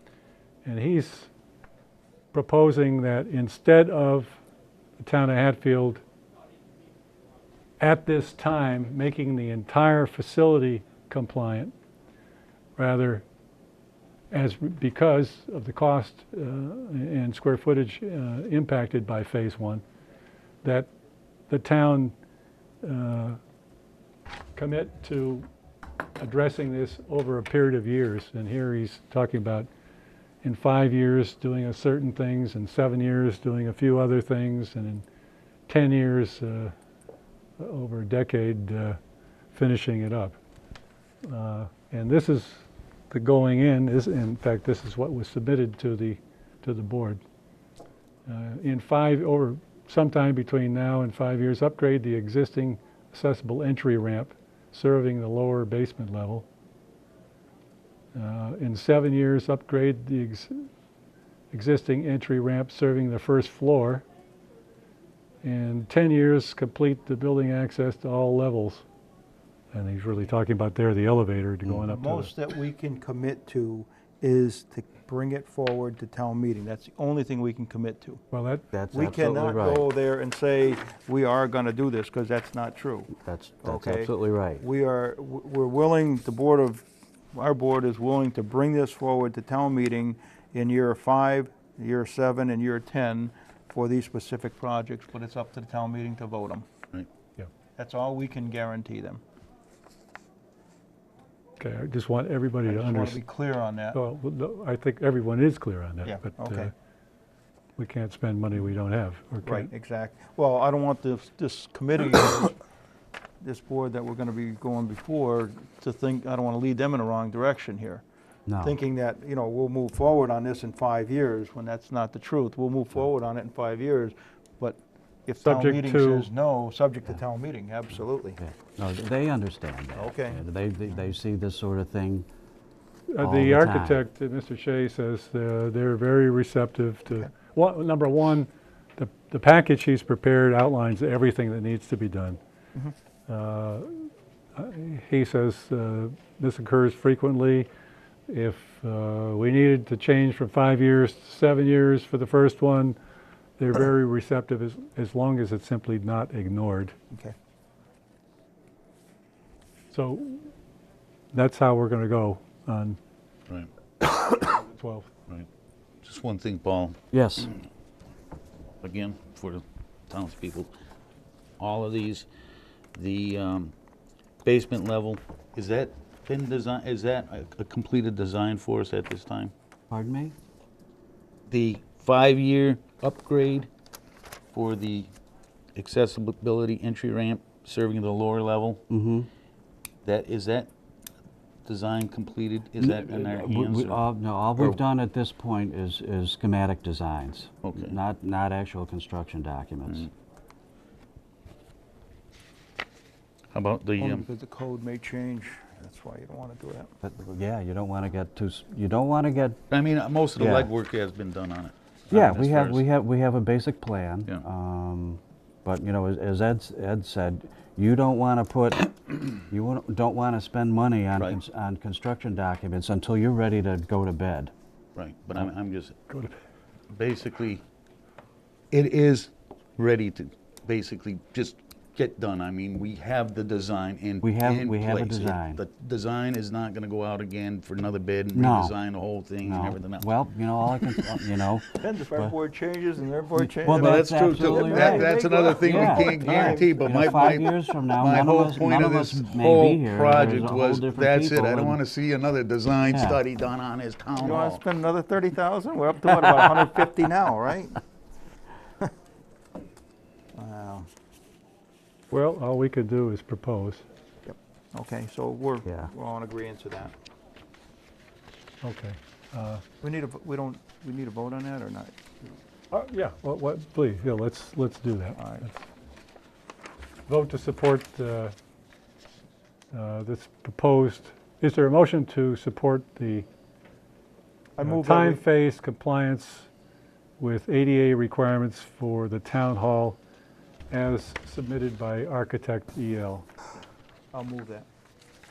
and he's proposing that instead of the town of Hatfield at this time making the entire facility compliant, rather as because of the cost uh, and square footage uh, impacted by phase one, that the town uh, commit to addressing this over a period of years. And here he's talking about in five years doing a certain things, in seven years doing a few other things, and in 10 years, uh, over a decade, uh, finishing it up. Uh, And this is the going in, is, in fact, this is what was submitted to the, to the board. Uh, In five, or sometime between now and five years, upgrade the existing accessible entry ramp serving the lower basement level. Uh, In seven years, upgrade the ex- existing entry ramp serving the first floor. In 10 years, complete the building access to all levels. And he's really talking about there, the elevator to going The up to the... most that we can commit to is to bring it forward to town meeting. That's the only thing we can commit to. Well, that, That's We absolutely cannot go right. there and say, we are going to do this, because that's not true. That's, that's Okay. absolutely right. We are, w- we're willing, the board of, our board is willing to bring this forward to town meeting in year five, year seven, and year 10 for these specific projects, but it's up to the town meeting to vote them. yeah. That's all we can guarantee them. Okay, I just want everybody I to just want to be understand. clear on that. Well, no, I think everyone is clear on that. Yeah, but, okay. uh, We can't spend money we don't have. or Right, can't- exact. Well, I don't want this, this committee, or this board that we're gonna be going before to think, I don't wanna lead them in the wrong direction here. No. Thinking that, you know, we'll move forward on this in five years, when that's not the truth. We'll move forward on it in five years, but if town Subject meeting to- says no, subject to town meeting, absolutely. Yeah. No, th- they understand that. Okay. Yeah, They, they, they see this sort of thing. Uh, all The the time. architect, uh, Mr. Shea, says uh, they're very receptive to, one- number one, the the package he's prepared outlines everything that needs to be done. Uh, I- He says uh, this occurs frequently. If uh, we needed to change from five years to seven years for the first one, they're very receptive as as long as it's simply not ignored. Okay, So that's how we're going to go on Right, the 12th. right. Just one thing, Paul, Yes, again, for the townspeople. All of these, the um, basement level, is that been designed, is that a- a completed design for us at this time? pardon me? The five-year upgrade for the accessibility entry ramp serving the lower level? Mm-hmm. That, is that design completed? Is that in our Uh, we- hands? we- or- all- No, all or- we've done at this point is, is schematic designs. Okay. Mm. Not, not actual construction documents. How about the, only um, because the code may change, that's why you don't wanna do that. But, yeah, you don't want to get too, s- you don't want to get I mean, uh, most of the Yeah. legwork has been done on it. Yeah, Um, we as have, far we as- have, we have a basic plan. Yeah. um, But, you know, as- as Ed, s- Ed said, you don't want to put, you wanna- don't want to spend money on, Right. cons- on construction documents until you're ready to go to bed. Right, but I'm, I'm just, Go to- basically, it is ready to basically just get done. I mean, we have the design in, We have- in we have a place. It- design. The design is not gonna go out again for another bid and No. redesign the whole thing and No. everything else. Well, you know, all I can, uh, you know, Depends if our board changes and their board changes. Well, I mean, Well, that's that's true too. absolutely That- right. That's another thing we Yeah, can't yeah. guarantee, but You know, my, five my- years from now, my none of whole us- point none of of us this may be whole here. There's a project whole was, different that's it. people I don't and- wanna see another design Yeah. study done on his town You wanna hall. spend another thirty thousand? We're up to what, about hundred fifty now, right? Wow. Well, all we could do is propose. Yep. Okay, so we're, Yeah. we're all in agreement to that. Okay. We need a, vo- we don't, we need a vote on that or not? Uh, Yeah, what, what, please, yeah, let's, let's do that. All right. Let's Vote to support uh, uh, this proposed, is there a motion to support the I uh, move that time we- phase compliance with ADA requirements for the town hall as submitted E by architect EL? I'll move that.